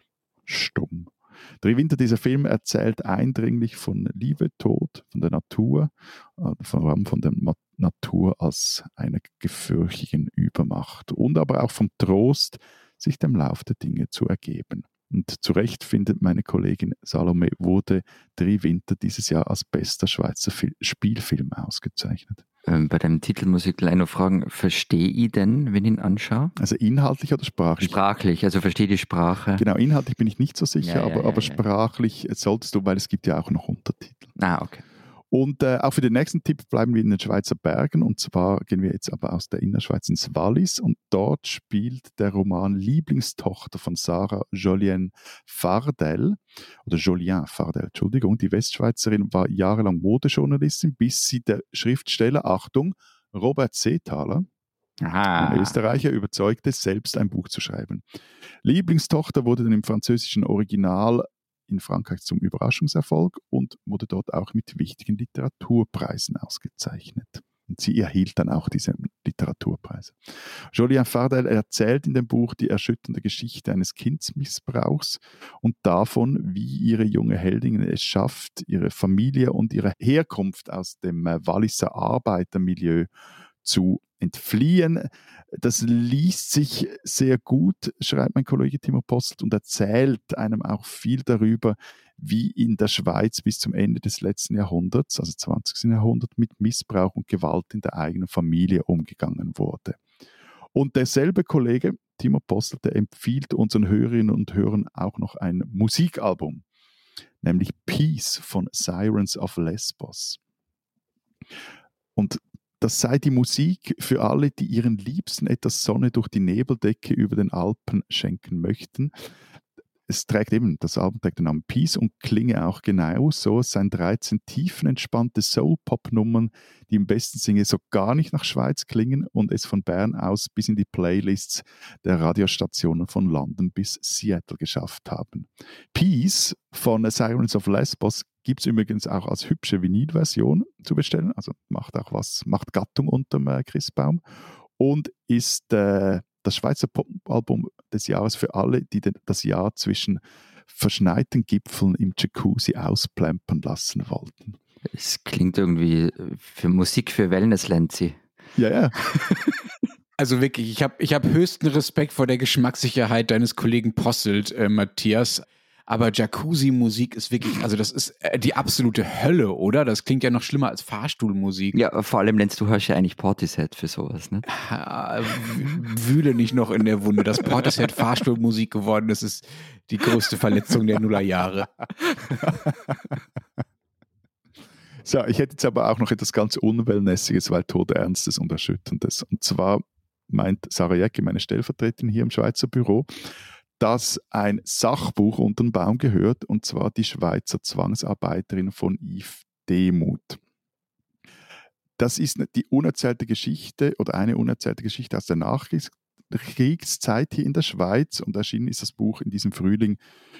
stumm. Der Winter, dieser Film erzählt eindringlich von Liebe, Tod, von der Natur, äh, vor allem von der Natur als einer gefürchtigen Übermacht und aber auch vom Trost, sich dem Lauf der Dinge zu ergeben. Und zu Recht findet meine Kollegin Salome, wurde Drei Winter dieses Jahr als bester Schweizer Spielfilm ausgezeichnet. Ähm, bei deinem Titel muss ich gleich noch fragen, verstehe ich denn, wenn ich ihn anschaue? Also inhaltlich oder sprachlich? Sprachlich, also verstehe die Sprache. Genau, inhaltlich bin ich nicht so sicher, ja, ja, aber, ja, aber sprachlich solltest du, weil es gibt ja auch noch Untertitel. Ah, okay. Und äh, auch für den nächsten Tipp bleiben wir in den Schweizer Bergen. Und zwar gehen wir jetzt aber aus der Innerschweiz ins Wallis. Und dort spielt der Roman Lieblingstochter von Sarah Jolien Fardel, oder Jolien Fardel, Entschuldigung. Die Westschweizerin war jahrelang Modejournalistin, bis sie der Schriftsteller, Achtung, Robert Seethaler, Aha. Ein Österreicher überzeugte, selbst ein Buch zu schreiben. Lieblingstochter wurde dann im französischen Original in Frankreich zum Überraschungserfolg und wurde dort auch mit wichtigen Literaturpreisen ausgezeichnet. Und sie erhielt dann auch diese Literaturpreise. Jolien Fardel erzählt in dem Buch die erschütternde Geschichte eines Kindsmissbrauchs und davon, wie ihre junge Heldin es schafft, ihre Familie und ihre Herkunft aus dem Walliser Arbeitermilieu zu entfliehen. Das liest sich sehr gut, schreibt mein Kollege Timo Postelt und erzählt einem auch viel darüber, wie in der Schweiz bis zum Ende des letzten Jahrhunderts, also 20. Jahrhundert, mit Missbrauch und Gewalt in der eigenen Familie umgegangen wurde. Und derselbe Kollege, Timo Postelt, der empfiehlt unseren Hörerinnen und Hörern auch noch ein Musikalbum, nämlich Peace von Sirens of Lesbos. Und das sei die Musik für alle, die ihren Liebsten etwas Sonne durch die Nebeldecke über den Alpen schenken möchten. Es trägt eben, das Album trägt den Namen Peace und klinge auch genau so. Es sind 13 tiefenentspannte Soul-Pop-Nummern, die im besten Sinne so gar nicht nach Schweiz klingen und es von Bern aus bis in die Playlists der Radiostationen von London bis Seattle geschafft haben. Peace von Sirens of Lesbos gibt es übrigens auch als hübsche Vinylversion zu bestellen, also macht auch was, macht Gattung unterm äh, Christbaum und ist äh, das Schweizer Pop-Album des Jahres für alle, die das Jahr zwischen verschneiten Gipfeln im Jacuzzi ausplempern lassen wollten. Es klingt irgendwie für Musik für Wellness-Lenzi. Ja, ja. Also wirklich, ich habe ich hab höchsten Respekt vor der Geschmackssicherheit deines Kollegen Posselt, äh, Matthias. Aber Jacuzzi-Musik ist wirklich, also das ist äh, die absolute Hölle, oder? Das klingt ja noch schlimmer als Fahrstuhlmusik. Ja, vor allem nennst du hörst ja eigentlich Portishead für sowas, ne? Wühle nicht noch in der Wunde. Dass Portishead Fahrstuhlmusik geworden ist, ist die größte Verletzung der Nullerjahre. So, ich hätte jetzt aber auch noch etwas ganz Unwellnessiges, weil Todernstes und Erschütterndes. Und zwar meint Sarah Jäcki, meine Stellvertreterin hier im Schweizer Büro, dass ein Sachbuch unter den Baum gehört, und zwar die Schweizer Zwangsarbeiterin von Yves Demuth. Das ist die unerzählte Geschichte oder eine unerzählte Geschichte aus der Nachkriegszeit hier in der Schweiz und erschienen ist das Buch in diesem Frühling